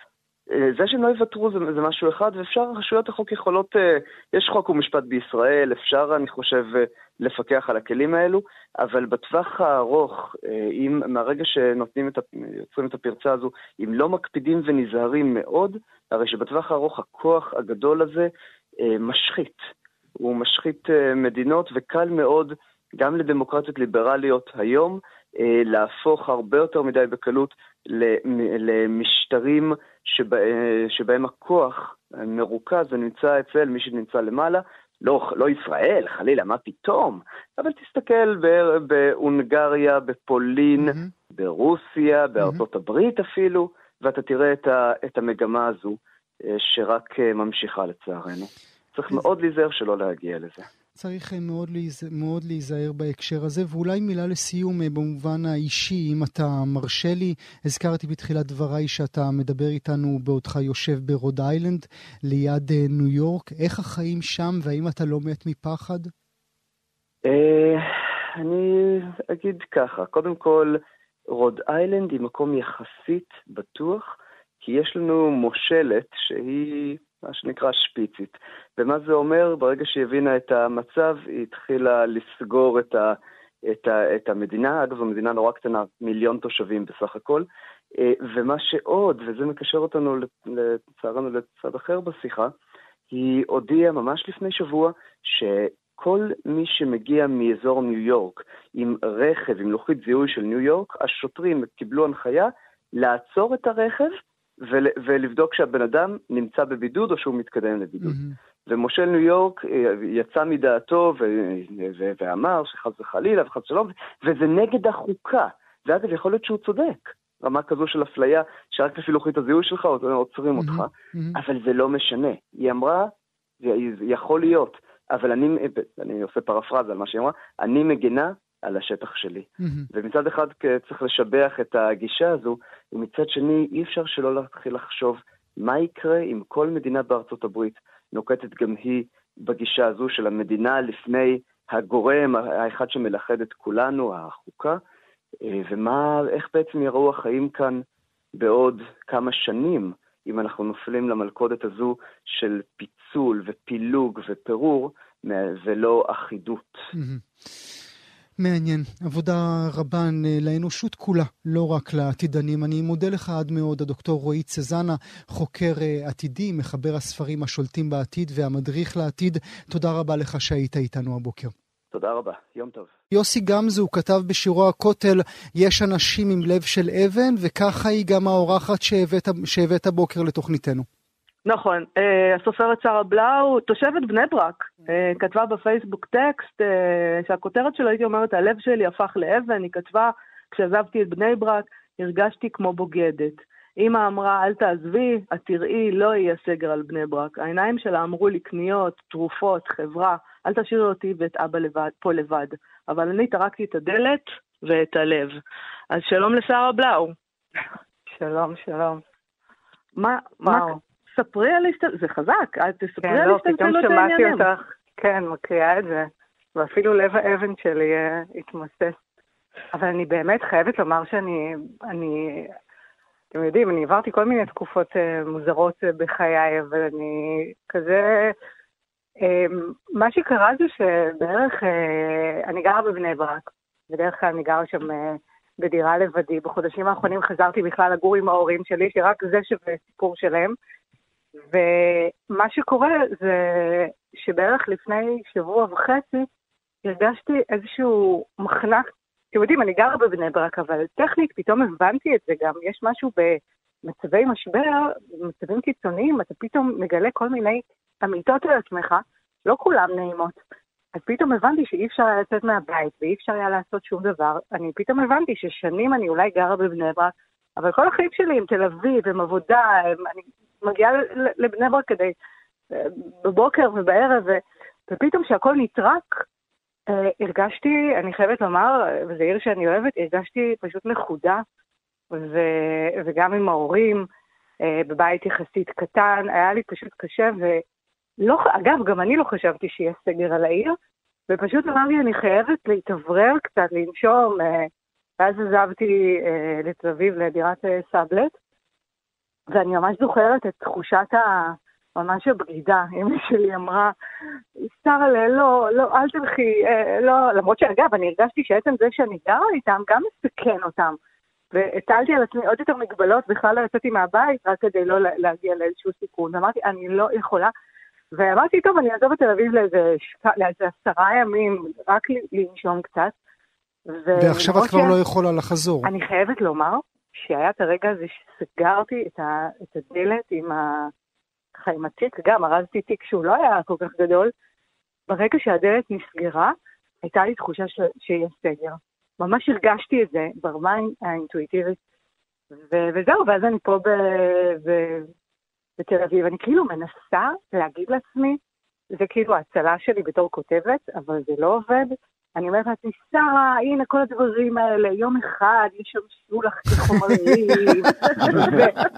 אה, זה שהם לא יוותרו זה, זה משהו אחד, ואפשר, רשויות החוק יכולות, אה, יש חוק ומשפט בישראל, אפשר, אני חושב, לפקח על הכלים האלו, אבל בטווח הארוך, אה, אם מהרגע שנותנים את, יוצרים את הפרצה הזו, אם לא מקפידים ונזהרים מאוד, הרי שבטווח הארוך הכוח הגדול הזה אה, משחית. הוא משחית אה, מדינות, וקל מאוד גם לדמוקרטיות ליברליות היום להפוך הרבה יותר מדי בקלות למשטרים שבה, שבהם הכוח מרוכז ונמצא אצל מי שנמצא למעלה, לא, לא ישראל, חלילה, מה פתאום? אבל תסתכל בהונגריה, בפולין, mm-hmm. ברוסיה, בארצות mm-hmm. הברית אפילו, ואתה תראה את, ה, את המגמה הזו אה, שרק אה, ממשיכה לצערנו. צריך מאוד להיזהר שלא להגיע לזה. צריך אה, מאוד, להיז... מאוד להיזהר בהקשר הזה, ואולי מילה לסיום אה, במובן האישי, אם אתה מרשה לי. הזכרתי בתחילת דבריי שאתה מדבר איתנו בעודך יושב ברוד איילנד, ליד אה, ניו יורק. איך החיים שם, והאם אתה לא מת מפחד? אני אגיד ככה, קודם כל, רוד איילנד היא מקום יחסית בטוח, כי יש לנו מושלת שהיא מה שנקרא שפיצית. ומה זה אומר? ברגע שהיא הבינה את המצב, היא התחילה לסגור את, ה, את, ה, את המדינה. אגב, זו מדינה נורא קטנה, מיליון תושבים בסך הכל. אה, ומה שעוד, וזה מקשר אותנו לצערנו לצד אחר בשיחה, היא הודיעה ממש לפני שבוע שכל מי שמגיע מאזור ניו יורק עם רכב, עם לוחית זיהוי של ניו יורק, השוטרים קיבלו הנחיה לעצור את הרכב ול, ולבדוק שהבן אדם נמצא בבידוד או שהוא מתקדם לבידוד. Mm-hmm. ומושל ניו יורק אה, יצא מדעתו ו, ו, ואמר שחס וחלילה וחס ושלום, וזה נגד החוקה. ואגב, יכול להיות שהוא צודק. רמה כזו של אפליה, שרק לפי לוחית הזיהוי שלך עוצרים אותך, mm-hmm. אבל זה לא משנה. היא אמרה, יכול להיות, אבל אני, אני עושה פרפרזה על מה שהיא אמרה, אני מגנה על השטח שלי. Mm-hmm. ומצד אחד צריך לשבח את הגישה הזו, ומצד שני אי אפשר שלא להתחיל לחשוב מה יקרה אם כל מדינה בארצות הברית נוקטת גם היא בגישה הזו של המדינה לפני הגורם האחד שמלכד את כולנו, החוקה, אה, ומה, איך בעצם יראו החיים כאן בעוד כמה שנים, אם אנחנו נופלים למלכודת הזו של פיצול ופילוג ופירור, ולא אחידות. מעניין, עבודה רבה לאנושות כולה, לא רק לעתידנים. אני מודה לך עד מאוד, הדוקטור רועי צזנה, חוקר אה, עתידי, מחבר הספרים השולטים בעתיד והמדריך לעתיד. תודה רבה לך שהיית איתנו הבוקר. תודה רבה, יום טוב. יוסי גמזו כתב בשירו הכותל, יש אנשים עם לב של אבן, וככה היא גם האורחת שהבאת, שהבאת בוקר לתוכניתנו. נכון, אה, הסופרת שרה בלאו, תושבת בני ברק, אה, כתבה בפייסבוק טקסט אה, שהכותרת שלו, הייתי אומרת, הלב שלי הפך לאבן, היא כתבה, כשעזבתי את בני ברק, הרגשתי כמו בוגדת. אמא אמרה, אל תעזבי, את תראי, לא יהיה סגר על בני ברק. העיניים שלה אמרו לי קניות, תרופות, חברה, אל תשאירי אותי ואת אבא לבד, פה לבד. אבל אני טרקתי את הדלת ואת הלב. אז שלום לשרה בלאו. שלום, שלום. מה, וואו. מה, ספרי על הסתלבטות, זה חזק, תספרי כן, על לא, הסתלבטות העניינים. כן, לא, פתאום שמעתי אותך, כן, מקריאה את זה, ואפילו לב האבן שלי uh, התמוסס. אבל אני באמת חייבת לומר שאני, אני, אתם יודעים, אני עברתי כל מיני תקופות uh, מוזרות uh, בחיי, אבל אני כזה מה שקרה זה שבערך, אה, אני גרה בבני ברק, בדרך כלל אני גרה שם אה, בדירה לבדי. בחודשים האחרונים חזרתי בכלל לגור עם ההורים שלי, שרק זה שווה סיפור שלהם. ומה שקורה זה שבערך לפני שבוע וחצי הרגשתי איזשהו מחנק. אתם יודעים, אני גרה בבני ברק, אבל טכנית פתאום הבנתי את זה גם. יש משהו במצבי משבר, במצבים קיצוניים, אתה פתאום מגלה כל מיני אמיתות על עצמך, לא כולן נעימות. אז פתאום הבנתי שאי אפשר היה לצאת מהבית ואי אפשר היה לעשות שום דבר. אני פתאום הבנתי ששנים אני אולי גרה בבני ברק, אבל כל החיים שלי עם תל אביב, עם עבודה, אני מגיעה לבני ברק כדי, אה, בבוקר ובערב, ופתאום כשהכול נטרק, אה, הרגשתי, אני חייבת לומר, וזו עיר שאני אוהבת, הרגשתי פשוט מחודה, ו, וגם עם ההורים, אה, בבית יחסית קטן, היה לי פשוט קשה, ולא, אגב, גם אני לא חשבתי שיהיה סגר על העיר, ופשוט אמר לי, אני חייבת להתאוורר קצת, לנשום, ואז עזבתי לתל אביב לדירת סאבלט, ואני ממש זוכרת את תחושת ה... ממש הבגידה, אמא שלי אמרה, שרה, לא, לא, אל תלכי, לא, למרות שאגב, אני הרגשתי שעצם זה שאני גרה איתם, גם מסכן אותם. והטלתי על עצמי עוד יותר מגבלות, בכלל לא יצאתי מהבית רק כדי לא להגיע לאיזשהו סיכון. ואמרתי, אני לא יכולה. ואמרתי, טוב, אני אעזוב את תל אביב לאיזה, שק... לאיזה עשרה ימים, רק לנשום קצת. ו... ועכשיו את כבר ש... לא יכולה לחזור. אני חייבת לומר שהיה את הרגע הזה שסגרתי את, ה... את הדלת עם, ה... עם התיק, גם ארזתי תיק שהוא לא היה כל כך גדול. ברגע שהדלת נסגרה, הייתה לי תחושה ש... שיהיה סגר. ממש הרגשתי את זה ברמה האינטואיטיבית. ו- וזהו, ואז אני פה ב- ב- בתל אביב. אני כאילו מנסה להגיד לעצמי, זה כאילו ההצלה שלי בתור כותבת, אבל זה לא עובד. אני אומרת לעצמי, שרה, הנה כל הדברים האלה, יום אחד יש שם שיעול הכי חומרים.